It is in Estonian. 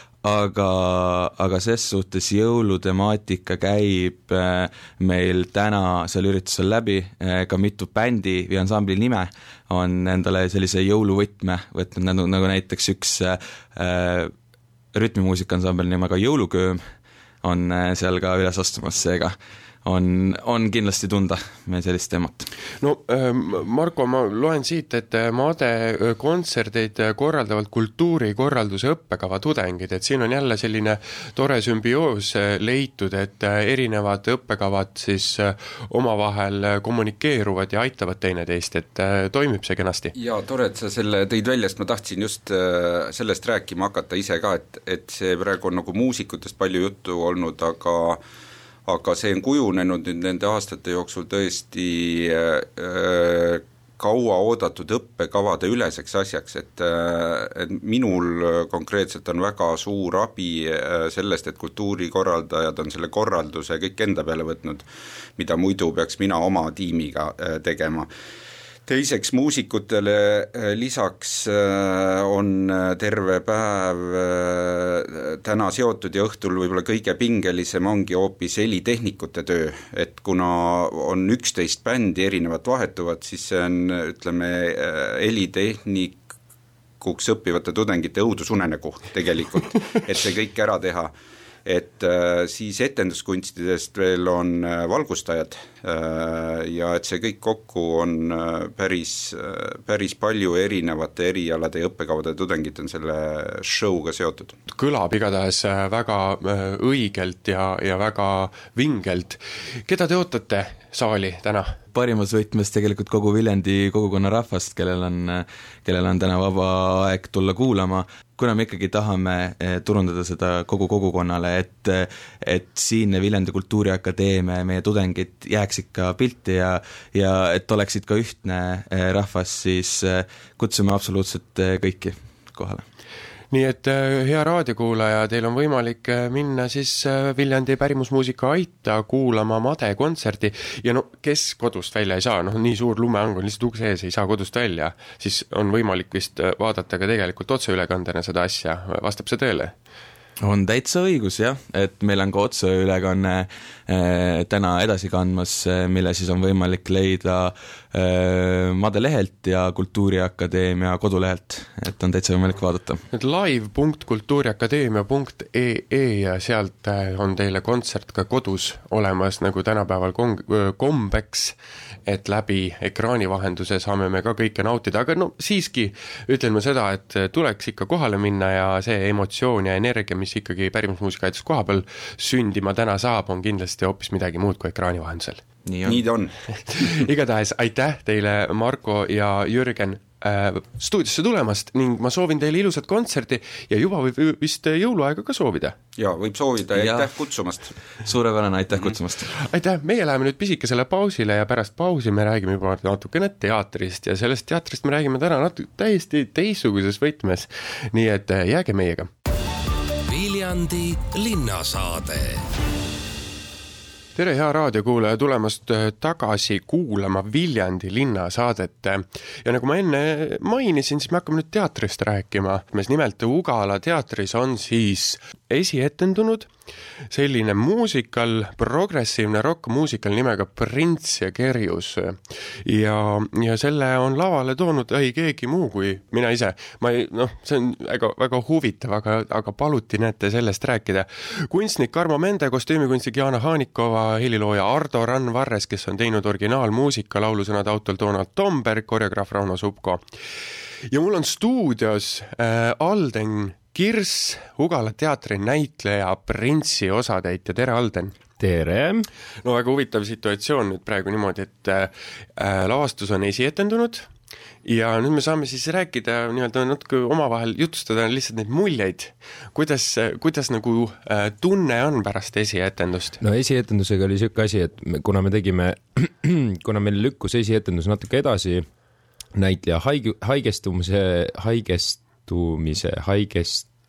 aga, aga ses suhtes jõulutemaatika käib äh, meil täna seal üritusel läbi, äh, ka mitu bändi või ansambli nime on endale sellise jõuluvõtme võtnud, nagu, nagu näiteks üks äh, rütmimuusikaansambel nimega Jõulukööm on äh, seal ka üles astumas, seega. äh, on, on kindlasti tunda meil sellist teemat. no ähm, Marko, ma loen siit, et äh, Made äh, kontserdeid äh, korraldavad kultuurikorralduse õppekava tudengid, et siin on jälle selline tore sümbioos leitud, et erinevad õppekavad siis omavahel kommunikeeruvad ja aitavad teineteist, et toimib see kenasti? jaa, tore, et sa selle tõid välja, sest ma tahtsin just sellest rääkima hakata ise ka, et, et see praegu on nagu muusikutest palju juttu olnud, aga aga see on kujunenud nüüd nende aastate jooksul tõesti äh, kaua oodatud õppekavade üleseks asjaks, et, äh, et minul konkreetselt on väga suur abi äh, sellest, et kultuurikorraldajad on selle korralduse kõik enda peale võtnud, mida muidu peaks mina oma tiimiga tegema teiseks muusikutele äh, lisaks äh, on äh, terve päev täna seotud ja õhtul võib-olla kõige pingelisem ongi hoopis helitehnikute töö, et kuna on üksteist bändi erinevat vahetuvat, siis see on, ütleme, helitehnikuks õppivate tudengite õudusunenägu tegelikult, et see kõik ära teha et äh, siis etenduskunstidest veel on äh, valgustajad äh, ja et see kõik kokku on päris, päris palju erinevate erialade ja õppekavade tudengid on selle show'ga seotud. kõlab igatahes väga õigelt ja, ja väga vingelt. keda te ootate saali täna? Parimas võtmes tegelikult kogu Viljandi kogukonna rahvast, kellel on, kellel on täna vaba aeg tulla kuulama, kuna me ikkagi tahame eh, turundada seda kogu kogukonnale, et et siinne Viljandi Kultuuriakadeemia ja meie tudengid jääks ikka pilti ja ja et oleksid ka ühtne eh, rahvas, siis eh, kutsume absoluutselt kõiki kohale nii et äh, hea raadiokuulaja, teil on võimalik äh, minna siis äh, Viljandi pärimusmuusika Aita kuulama Made kontserti. Ja no kes kodust välja ei saa, noh nii suur lumeang on lihtsalt ukse ees, ei saa kodust välja, siis on võimalik vist vaadata ka tegelikult otseülekandena seda asja, vastab see tõele? On täitsa õigus jah, et meil on ka otseülekanne äh, täna edasi kandmas äh,, mille siis on võimalik leida äh, Made lehelt ja Kultuuriakadeemia kodulehelt, et on täitsa võimalik vaadata. et live.kultuuriakadeemia.ee ja sealt on teile kontsert ka kodus olemas, nagu tänapäeval kong-, kombeks, et läbi ekraani vahenduse saame me ka kõike nautida, aga no siiski ütlen ma seda, et tuleks ikka kohale minna ja see emotsioon ja energia, mis mis ikkagi pärimusmuusikaaedis kohapeal sündima täna saab, on kindlasti hoopis midagi muud kui ekraani vahendusel. nii ta on igatahes aitäh teile, Marko ja Jürgen äh, stuudiosse tulemast ning ma soovin teile ilusat kontserti ja juba võib vist jõuluaega ka soovida. jaa, võib soovida ja aitäh kutsumast! suurepärane, aitäh kutsumast! aitäh, meie läheme nüüd pisikesele pausile ja pärast pausi me räägime juba natukene teatrist ja sellest teatrist me räägime täna natuke täiesti teistsuguses võtmes. nii et äh, jääge meiega Viljandi linnasaade. tere, hea raadiokuulaja, tulemast äh, tagasi kuulama Viljandi linnasaadet. ja nagu ma enne mainisin, siis me hakkame nüüd teatrist rääkima. nimelt Ugala teatris on siis esietendunud selline muusikal, progressiivne rokkmuusikal nimega Prints ja Kerjus. ja, ja selle on lavale toonud ei keegi muu kui mina ise. ma ei, noh, see on väga, väga huvitav, aga, aga paluti, näete, sellest rääkida. kunstnik Armo Mende, kostüümikunstnik Jana Haanikova, helilooja Ardo Rannvarres, kes on teinud originaalmuusika laulusõnade autor Donald Tomberg, koreograaf Rauno Supko. ja mul on stuudios äh, Alden Kirss, Ugala teatri näitleja, Printsi osatäitja, tere, Alden! tere! no väga huvitav situatsioon nüüd praegu niimoodi, et äh, lavastus on esietendunud ja nüüd me saame siis rääkida nii-öelda natuke omavahel, jutustada lihtsalt neid muljeid, kuidas, kuidas nagu äh, tunne on pärast esietendust? no esietendusega oli niisugune asi, et me, kuna me tegime, kuna meil lükkus esietendus natuke edasi, näitleja haige, haigestumise, haigestumise, haigest